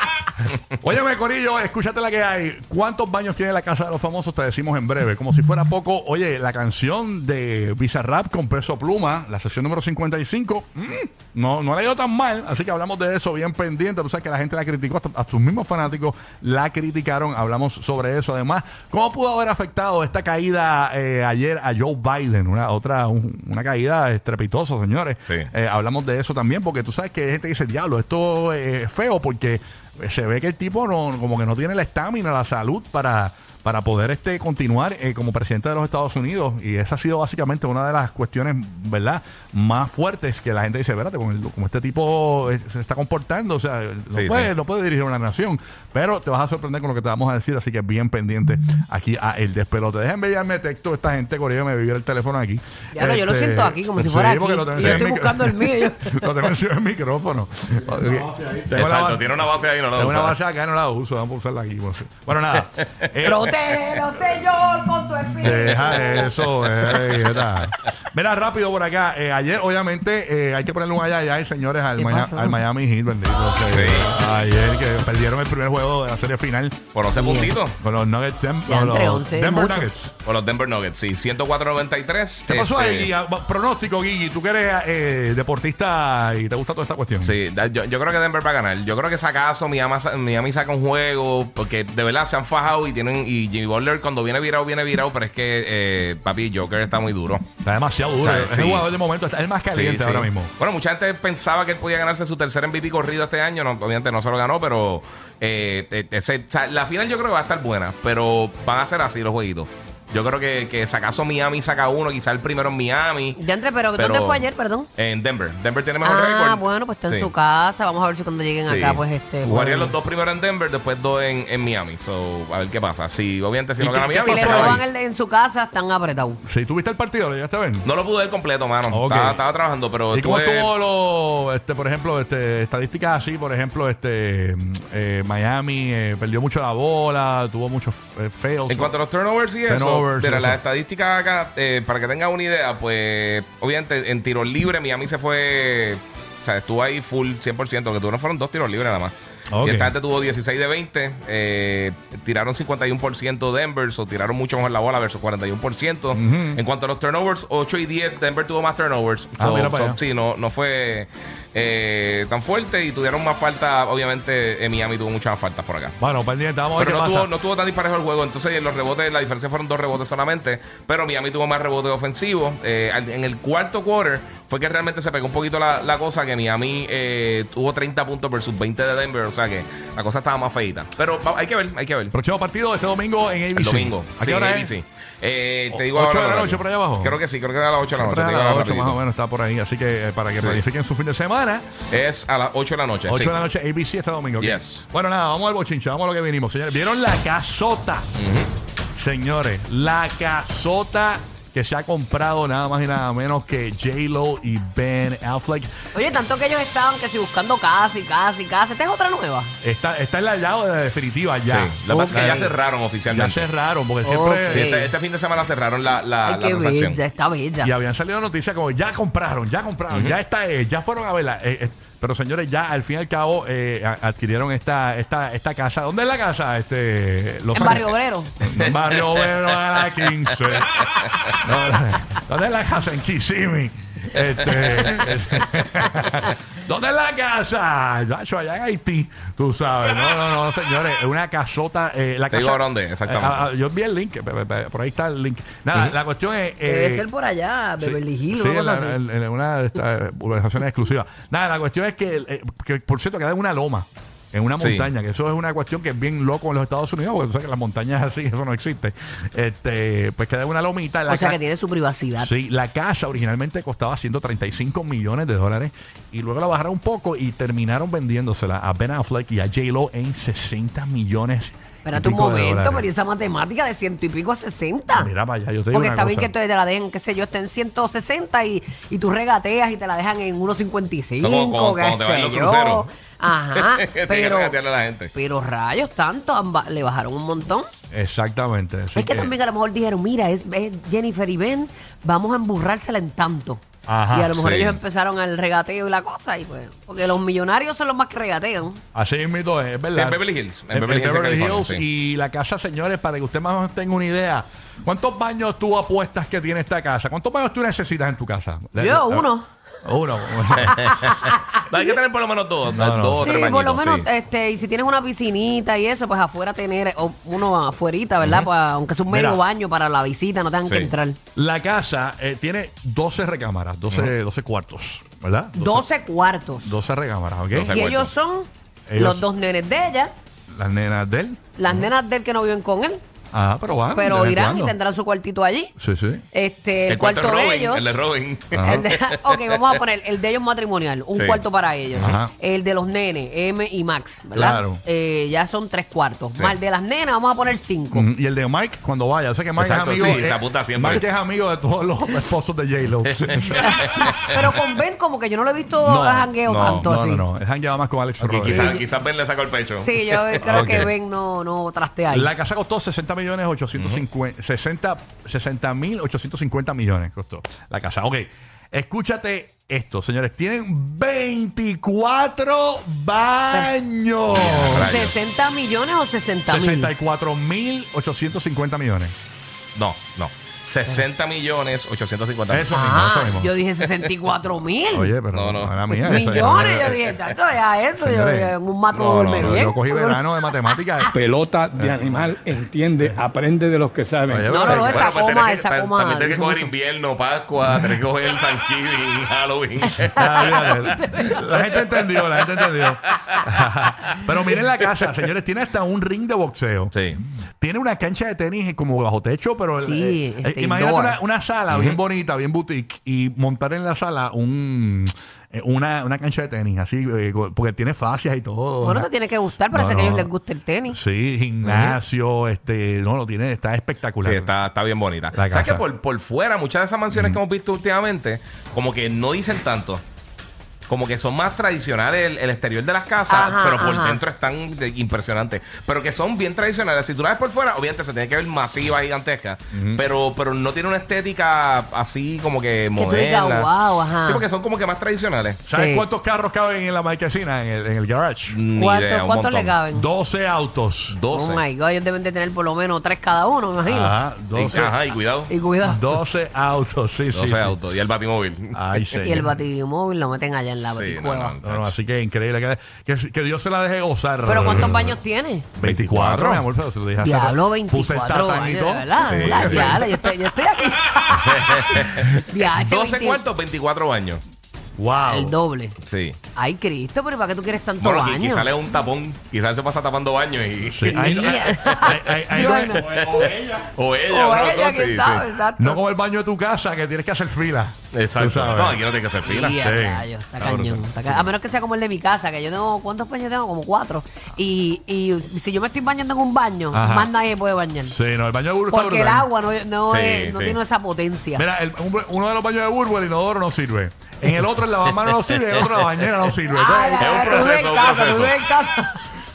Óyeme, Corillo, escúchate la que hay. ¿Cuántos baños tiene la casa de los famosos? Te decimos en breve. Como si fuera poco, oye, la canción de Bizarrap con Peso Pluma, la sesión número 55, mm, no, no la ha ido tan mal, así que hablamos de eso bien pendiente. Tú sabes que la gente la criticó, hasta, hasta tus mismos fanáticos la criticaron. Hablamos sobre eso. Además, ¿cómo pudo haber afectado esta caída eh, ayer a Joe Biden? Una, otra, un- una caída estrepitosa, señores. Sí. Eh, hablamos de eso también, porque tú sabes que hay gente que dice, diablo, esto eh, es feo porque se ve que el tipo no, como que no tiene la estamina, la salud para, para poder este, continuar eh, como presidente de los Estados Unidos. Y esa ha sido básicamente una de las cuestiones, ¿verdad?, más fuertes que la gente dice, espérate, con el- como este tipo eh, se está comportando, o sea, no, Sí, puede, sí. no puede dirigir una nación. Pero te vas a sorprender con lo que te vamos a decir, así que bien pendiente aquí a El Despelote. Déjenme enviarme texto esta gente, Corillo, me vivió el teléfono aquí. Ya no, yo lo siento aquí, como si fuera este, porque aquí. lo tengo Y yo encima del estoy buscando el mío, yo- lo tengo encima del micrófono. Tengo la Exacto, base- tiene una base ahí, no la tengo una usa. base acá, no la uso, vamos a usarla aquí. pues. Bueno, nada. Eh, Protégenos, Señor, con tu espíritu. Deja eso, eh, quieta. Mira, rápido por acá. eh, ayer, obviamente, eh, hay que ponerle un allá allá, y señores, al, ¿Qué Maya- pasó? al Miami Heat, bendito sea. Sí. Ayer que perdieron el primer juego de la serie final Por 11 puntitos. con los Nuggets. Dem- Ya con los entre 11, Denver mucho. Nuggets. Con los Denver Nuggets, sí. 104.93. ¿Qué pasó Este, ahí? Guilla? Va- Pronóstico, Guigui. Tú que eres eh, deportista y te gusta toda esta cuestión. Sí, da- yo, yo creo que Denver va a ganar. Yo creo que si acaso Miami, sa- Miami saca un juego, porque de verdad se han fajado y tienen y y Jimmy Butler cuando viene virado, viene virado, pero es que eh, papi Joker está muy duro. Está demasiado duro. Sí, es sí. el jugador de momento, está el más caliente Sí, sí. ahora mismo. Bueno, mucha gente pensaba que él podía ganarse su tercer MVP corrido este año. No, obviamente no se lo ganó, pero eh, eh, ese- o sea, la final yo creo que va a estar buena, pero van a ser así los jueguitos. Yo creo que, que si acaso Miami saca uno, quizá el primero en Miami. Ya entré, pero, ¿dónde fue ayer, perdón? En Denver. Denver tiene mejor récord. Ah, bueno, pues está en Sí. su casa. Vamos a ver si cuando lleguen Sí. acá, pues este. Jugarían juegan. los dos primero en Denver, después dos en, en Miami. So, a ver qué pasa. Si, obviamente, si ¿Y no qué- gana qué Miami, Si se le se va roban ahí. el de- en su casa, están apretados. Si tuviste el partido, ya está bien. no lo pude ver completo, mano. Ok. Estaba, estaba trabajando, pero ¿Y cómo estuve- estuvo los, este, por ejemplo, este, estadísticas así? Por ejemplo, este, mm, eh, Miami eh, perdió mucho la bola, tuvo muchos eh, fails. En cuanto a los turnovers y Turnovers, eso, mira, sí, las eso. estadísticas acá, eh, para que tengan una idea, pues obviamente en tiros libres Miami se fue, o sea, estuvo ahí full 100%, lo que tuvieron fueron dos tiros libres nada más. Ok. Y esta gente tuvo 16 de 20, eh, tiraron 51% Denver, o tiraron mucho mejor la bola versus 41%. En cuanto a los turnovers, 8 y 10, Denver tuvo más turnovers. Ah, So- mira para so- allá. sí, no, no fue eh, tan fuerte y tuvieron más falta, obviamente eh, Miami tuvo muchas más faltas por acá. Bueno, pendiente, vamos a ver Pero qué no pasa. tuvo, no tuvo tan disparejo el juego. Entonces, en los rebotes, la diferencia fueron dos rebotes solamente. Pero Miami tuvo más rebotes ofensivos. Eh, al- en el cuarto quarter fue que realmente se pegó un poquito la, la cosa. Que Miami eh, tuvo 30 puntos versus 20 de Denver. O sea que la cosa estaba más feita. Pero va- hay que ver, hay que ver. Próximo partido este domingo en ABC. El domingo. ¿A qué Sí, hora en es? ABC. Eh, te O- digo ocho ahora de la rápido. noche por allá abajo. Creo que sí, creo que era a las 8 de la noche. Siempre Te a digo las ahora 8 más o rapidito. menos está por ahí, así que eh, para que Sí. planifiquen su fin de semana, Es a las 8 de la noche. 8 sí. de la noche ABC este domingo. ¿ok? Yes. Bueno, nada, vamos al bochincha, vamos a lo que vinimos, señores. ¿Vieron la casota? Señores, la casota que se ha comprado nada más y nada menos que J-Lo y Ben Affleck. Oye, tanto que ellos estaban que si buscando casa y casa y casa. Esta es otra nueva. Está, está en la llave de la definitiva Sí. ya. Lo que pasa es que ya Ok. cerraron Ya oficialmente. cerraron, porque siempre. Ok. Sí, este, este fin de semana cerraron la, Ah, la, Ay, la qué transacción. bella, está bella. Y habían salido noticias como ya compraron, ya compraron, ya está, eh, ya fueron a verla. eh, eh. pero señores, ya al fin y al cabo eh, a- adquirieron esta, esta, esta casa. ¿Dónde es la casa? Este, Los En Barrio Obrero. En Barrio Obrero a la 15. No, ¿Dónde es la casa? En Kissimmee. Este, ¿Dónde es la casa? Nacho, allá en Haití, tú sabes. No, no, no, señores. Es una casota. eh, la Te casa- digo dónde, exactamente. Ah, ah, yo envié el link. pe- pe- pe- Por ahí está el link. Nada, la cuestión es. eh, Debe ser por allá, Sí, Beverly Hills, sí, una cosa en así. la- en- en una de estas eh, urbanizaciones exclusivas. Nada, la cuestión es que, eh, que, por cierto, queda en una loma, en una Sí. montaña, que eso es una cuestión que es bien loco en los Estados Unidos, porque tú sabes que las montañas así, eso no existe. Este, pues queda en una lomita. La o sea ca- que tiene su privacidad. Sí, la casa originalmente costaba 135 millones de dólares y luego la bajaron un poco y terminaron vendiéndosela a Ben Affleck y a J-Lo en 60 millones. y Espérate un pico de momento, dólares. pero ¿y esa matemática de ciento y pico a 60. Mira para allá, yo te digo Porque una está bien cosa. que te te la dejen, qué sé yo, está en 160 y, y tú regateas y te la dejan en 1.55. Eso como- como- qué como te van sé los yo. cruceros. Ajá. Tienen que Ah, pero, regatearle a la gente. pero rayos, tanto, amba- le bajaron un montón. Exactamente. así es que, también a lo mejor dijeron, mira, es, es Jennifer y Ben, vamos a emburrársela en tanto. Ajá, y a lo mejor sí. ellos empezaron al regateo y la cosa, y pues, porque los millonarios son los más que regatean. Así mismo es, es verdad. Sí, en Beverly Hills. En Beverly Hills, en Beverly California, Hills sí. Y la casa, señores, para que usted más o menos tenga una idea, ¿cuántos baños tú apuestas que tiene esta casa? ¿Cuántos baños tú necesitas en tu casa? Yo, uno. Uno. No, Hay que tener por lo menos dos. No, no. dos o Sí, tres por lo bañitos, menos, sí. este, y si tienes una piscinita y eso, pues afuera tener o uno afuerita, ¿verdad? Pues, aunque sea un medio Mira. baño para la visita, no tengan Sí. que entrar. la casa eh, tiene 12 recámaras, 12, 12 cuartos, ¿verdad? 12 cuartos. 12 recámaras, ¿ok? 12. y cuartos. ellos son Ellos- los dos nenes de ella, Las nenas de él. las nenas de él que no viven con él, Ah, pero van. de pero vez en irán cuando. y tendrán su cuartito allí. Sí, sí. Este, el, cuarto cuarto, es Robin, de ellos. El de Robin. Ajá. El de- ok, vamos a poner el de ellos matrimonial, un Sí. cuarto para ellos. Ajá. El de los nenes, M y Max, ¿verdad? Claro. Eh, ya son tres cuartos. Sí. Más el de las nenas, vamos a poner cinco. Mm, Y el de Mike cuando vaya. O sea que Mike Exacto, es amigo. eh, sí, se apunta siempre. Mike es amigo de todos los esposos de J-Lo. Pero con Ben como que yo no lo he visto jangueo no, tanto no, así. no, no. Es hangueado más con Alex Que Rodríguez. quizás, quizás Ben le sacó el pecho. Sí, yo creo Ok. que Ben no, no trastea ahí. La casa costó 60 millones 850 60 60 mil 850 millones costó la casa. Ok, escúchate esto, señores. Tienen 24 baños. Rayos. 60 millones o 60 mil. 64 mil 850 millones. No, no. 60 millones 850 mil. Eso mismo, eso Ah, mismo. yo dije 64 mil. Oye, pero No, no. mala mía, eso- Millones, yo dije, chacho, deja eso. Yo, Señores, en un mato no, no, duerme no, Yo, bien. yo cogí verano de matemáticas. Pelota de animal, entiende, aprende de los que saben. Oye, No, no, no, esa Bueno, pues tenés coma, que- esa ta- coma. También tenés dice que coger mucho. invierno, Pascua, tenés que coger Thanksgiving, Halloween. Ah, olvídate. la gente entendió, la gente entendió. Pero miren la casa, señores, tiene hasta un ring de boxeo. Sí. Tiene una cancha de tenis como bajo techo, pero eh, Sí, este, imagínate indoor. una, una sala bien bonita, bien boutique, y montar en la sala un eh, una, una cancha de tenis, así, eh, co- porque tiene fascias y todo. Bueno, te tiene que gustar, parece No, que a no. ellos les gusta el tenis. Sí, gimnasio, este, no, lo tiene, está espectacular. Sí, está, está bien bonita. La ¿Sabes casa. Mm. que por, por fuera, muchas de esas mansiones que hemos visto últimamente, como que no dicen tanto. Como que son más tradicionales el, el exterior de las casas, Ajá, pero por ajá. dentro están de- impresionantes. Pero que son bien tradicionales. Si tú la ves por fuera, obviamente se tiene que ver masiva, gigantesca. pero, pero no tiene una estética así como que digas, moderna. "Wow", ajá. Sí, porque son como que más tradicionales. ¿Sabes Sí. cuántos carros caben en la marquesina, en el, en el garage? Ni ¿Cuánto- idea, un ¿Cuántos le montón. caben? 12 autos. 12. Oh my god, ellos deben de tener por lo menos tres cada uno, me imagino. Ajá, Sí, 12, Ajá, y cuidado. Y cuidado. 12 autos, sí, sí. 12 sí. autos y el batimóvil. Ay, Y el señor. batimóvil lo meten allá en la Sí, baticueva. no, No, no, así que increíble. Que, que- que Dios se la deje gozar. Pero ¿cuántos baños tiene? 24, mi amor, pero se lo dije hace Diablo, rato. 24 Puse tatán y baños, todo. de verdad, de Sí, verdad, sí. diablo, yo estoy, yo estoy aquí. Diache, 12 20 cuartos, 24 baños. El Wow. doble. Sí. Ay, Cristo, pero ¿para qué tú quieres tanto Bueno, qui- baño? quizá le da un tapón, quizás él se pasa tapando baño y. Sí, hay- hay- hay- hay- hay- Dios, no. O ella. O ella, O una ella, cosa, ¿quién sí, sabe? sí. Exacto. No como el baño de tu casa, que tienes que hacer fila. Tú Exacto. sabes. No, aquí no tiene que hacer fila. Y a sí. rayos, está Cabrón. cañón, está ca- A menos que sea como el de mi casa, que yo tengo, ¿cuántos baños tengo? Como cuatro. Y, y si yo me estoy bañando en un baño, Ajá. más nadie puede bañar. Sí, no, el baño de Burbu está Porque el brutal. agua no, no, Sí, es- no sí. tiene esa potencia. Mira, el- un- uno de los baños de Burbu, el inodoro no sirve. En el otro, el lavamanos no sirve. En el otro, la bañera no sirve. Ah, Entonces, es un la- tú ves proceso, en un casa, proceso. tú ves en casa.